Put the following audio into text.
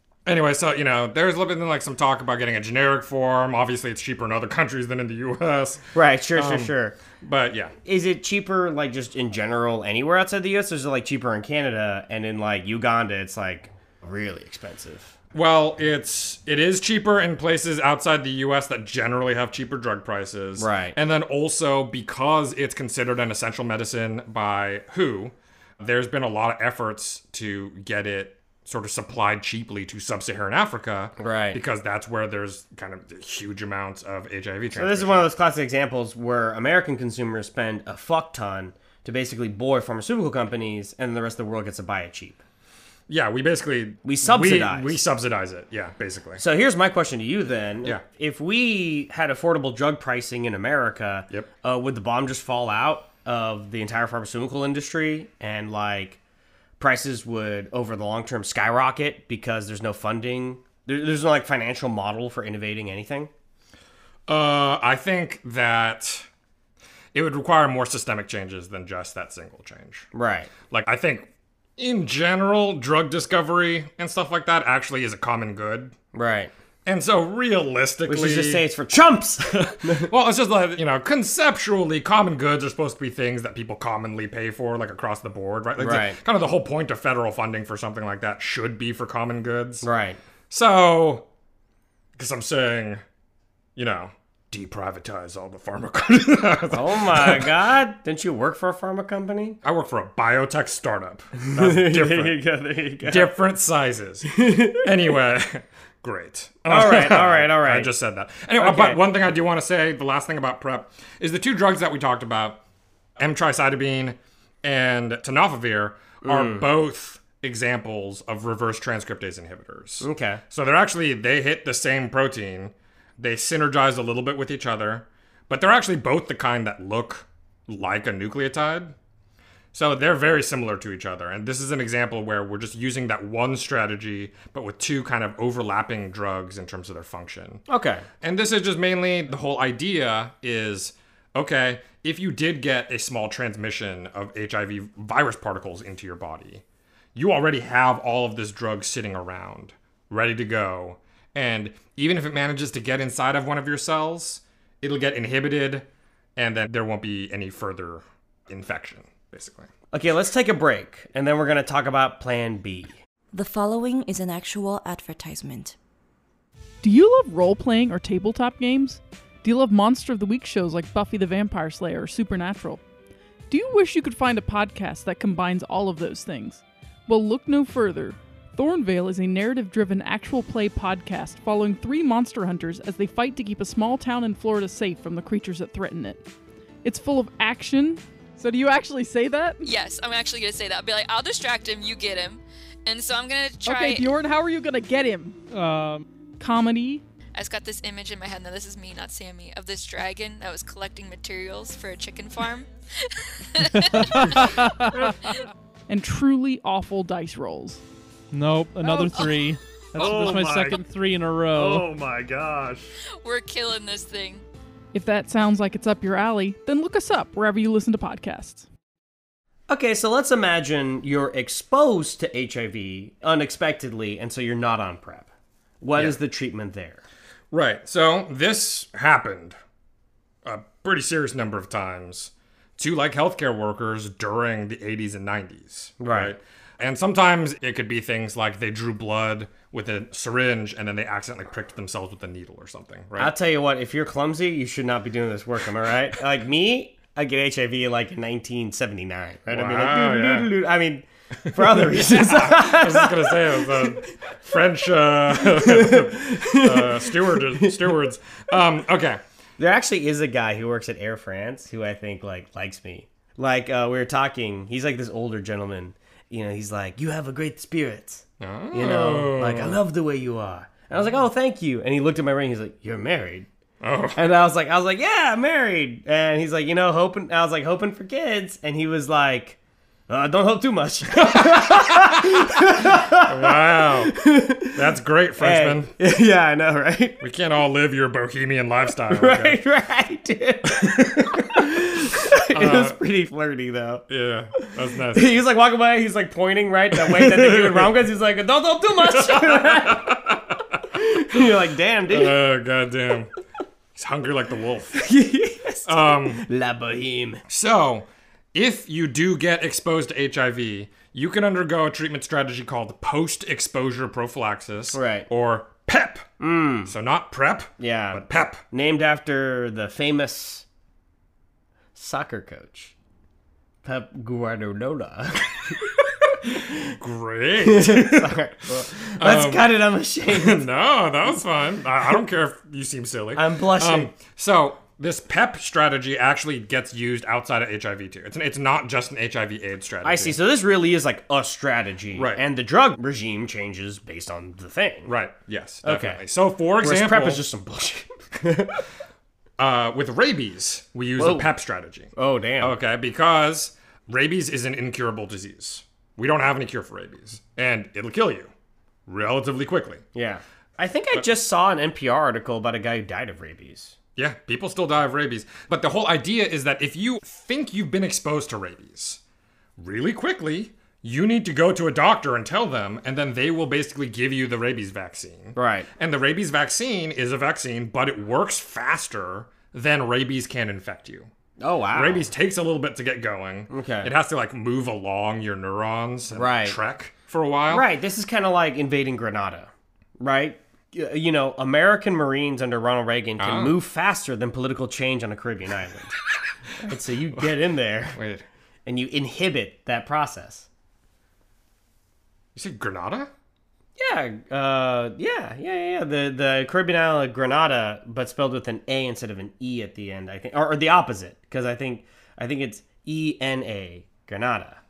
Anyway, so you know, there's a little bit like some talk about getting a generic form. Obviously, it's cheaper in other countries than in the U.S. right, sure, sure, sure. But yeah, Is it cheaper, like just in general, anywhere outside the US? Or is it like cheaper in Canada and in like Uganda? It's like really expensive. well, it's it is cheaper in places outside the U.S. that generally have cheaper drug prices, Right. And then also because it's considered an essential medicine by WHO, there's been a lot of efforts to get it sort of supplied cheaply to sub-Saharan Africa, Right. Because that's where there's kind of huge amounts of HIV. So this is one of those classic examples where American consumers spend a fuck ton to basically bore pharmaceutical companies, and the rest of the world gets to buy it cheap. Yeah, we basically We subsidize. We, we subsidize it. Yeah, basically. So here's my question to you then. Yeah. If we had affordable drug pricing in America, Yep. uh, would the bomb just fall out? of the entire pharmaceutical industry and like prices would over the long term skyrocket because there's no funding there, there's no like financial model for innovating anything Uh, I think that it would require more systemic changes than just that single change. right Like, I think in general, drug discovery and stuff like that actually is a common good. right And so, realistically, we should just say it's for chumps well, it's just like you know, conceptually, common goods are supposed to be things that people commonly pay for, like across the board, right? Like, it's Right. Kind of the whole point of federal funding for something like that should be for common goods, right So, because I'm saying, you know, deprivatize all the pharmaceuticals. oh my god didn't you work for a pharma company I work for a biotech startup. That's different. go there you go different sizes. Anyway, great. all right all right all right I just said that. Anyway, but one thing I do want to say, the last thing about PrEP, is the two drugs that we talked about, M-tricytidine and tenofovir, are Mm. both examples of reverse transcriptase inhibitors. okay So they're actually they hit the same protein. They synergize a little bit with each other, but they're actually both the kind that look like a nucleotide. So they're very similar to each other. And this is an example where we're just using that one strategy but with two kind of overlapping drugs in terms of their function. okay And this is just mainly the whole idea is okay, if you did get a small transmission of HIV virus particles into your body, you already have all of this drug sitting around, ready to go. And even if it manages to get inside of one of your cells, it'll get inhibited and then there won't be any further infection, basically. okay let's take a break and then we're gonna talk about plan b The following is an actual advertisement. Do you love role playing or tabletop games? Do you love Monster of the Week shows like Buffy the Vampire Slayer or Supernatural? Do you wish you could find a podcast that combines all of those things? Well, look no further. Thornvale is a narrative driven actual play podcast following three monster hunters as they fight to keep a small town in Florida safe from the creatures that threaten it. It's full of action. So, do you actually say that? Yes, I'm actually gonna say that. I'll be like, I'll distract him, you get him. And so I'm gonna try. Okay, Bjorn, how are you going to get him? Comedy, I just got this image in my head. Now this is me, not Sammy, of this dragon that was collecting materials for a chicken farm. and truly awful dice rolls. Nope, another three. That's, that's my, second three in a row. my gosh. We're killing this thing. If that sounds like it's up your alley, then look us up wherever you listen to podcasts. Okay, so let's imagine you're exposed to HIV unexpectedly, and so you're not on PrEP. What is the treatment there? Right. So this happened a pretty serious number of times to like healthcare workers during the 80s and 90s. Right. And sometimes it could be things like they drew blood with a syringe and then they accidentally pricked themselves with a needle or something. I'll Right. tell you what, if you're clumsy, you should not be doing this work, am I right? like me, I get HIV like in 1979, right? I mean, like, Wow, yeah. doo-doo-doo-doo-doo. I mean, for other reasons. I was just gonna say it was uh, French uh, uh, steward, stewards. Um, okay. There actually is a guy who works at Air France who I think like likes me. Like uh, we were talking, he's like this older gentleman. You know, he's like, "You have a great spirit." You know, like I love the way you are. And I was like, "Oh, thank you." And he looked at my ring. He's like, "You're married." Oh. And I was like, I was like, yeah, I'm married. And he's like, you know, hoping. I was like, hoping for kids. And he was like, uh, don't hope too much. Wow. That's great, Frenchman. yeah, I know, right? We can't all live your bohemian lifestyle. okay? Right, right, dude. it was pretty flirty though. Yeah. That's nice. he was like walking by, he's like pointing right the way that they do it wrong because he's like, don't talk too much. You're like, damn, dude. Oh goddamn! He's hungry like the wolf. Uh-huh. Um, La Boheme. So, if you do get exposed to HIV, you can undergo a treatment strategy called post-exposure prophylaxis, Right. Mm. Or PEP. So not prep, Yeah. but PEP. Named after the famous soccer coach, Pep Guardiola. Great. Let's cut it. I'm ashamed. no, that was fun. I, I don't care if you seem silly. I'm blushing. Um, so this PEP strategy actually gets used outside of HIV too. It's it's not just an HIV/AIDS strategy. I see. So this really is like a strategy, Right. And the drug regime changes based on the thing, Right. Yes. Okay. Definitely. So, for Whereas E example, prep is just some bullshit. Uh, with rabies, we use Whoa. the PEP strategy. Oh, damn. Okay, because rabies is an incurable disease. We don't have any cure for rabies, and it'll kill you relatively quickly. Yeah. I think I just saw an NPR article about a guy who died of rabies. Yeah, people still die of rabies. But the whole idea is that if you think you've been exposed to rabies really quickly, you need to go to a doctor and tell them, and then they will basically give you the rabies vaccine. Right. And the rabies vaccine is a vaccine, but it works faster than rabies can infect you. Oh, wow. Rabies takes a little bit to get going. Okay. It has to like move along your neurons and Right. trek for a while. Right. This is kind of like invading Grenada, right? Y- uh, You know, American Marines under Ronald Reagan can move faster than political change on a Caribbean island. and so you get in there Wait. and you inhibit that process. You said Granada? Yeah, uh, yeah, yeah, yeah. yeah. The the Caribbean island of Grenada, but spelled with an A instead of an E at the end. I think, or, or the opposite, because I think I think it's E N A Grenada.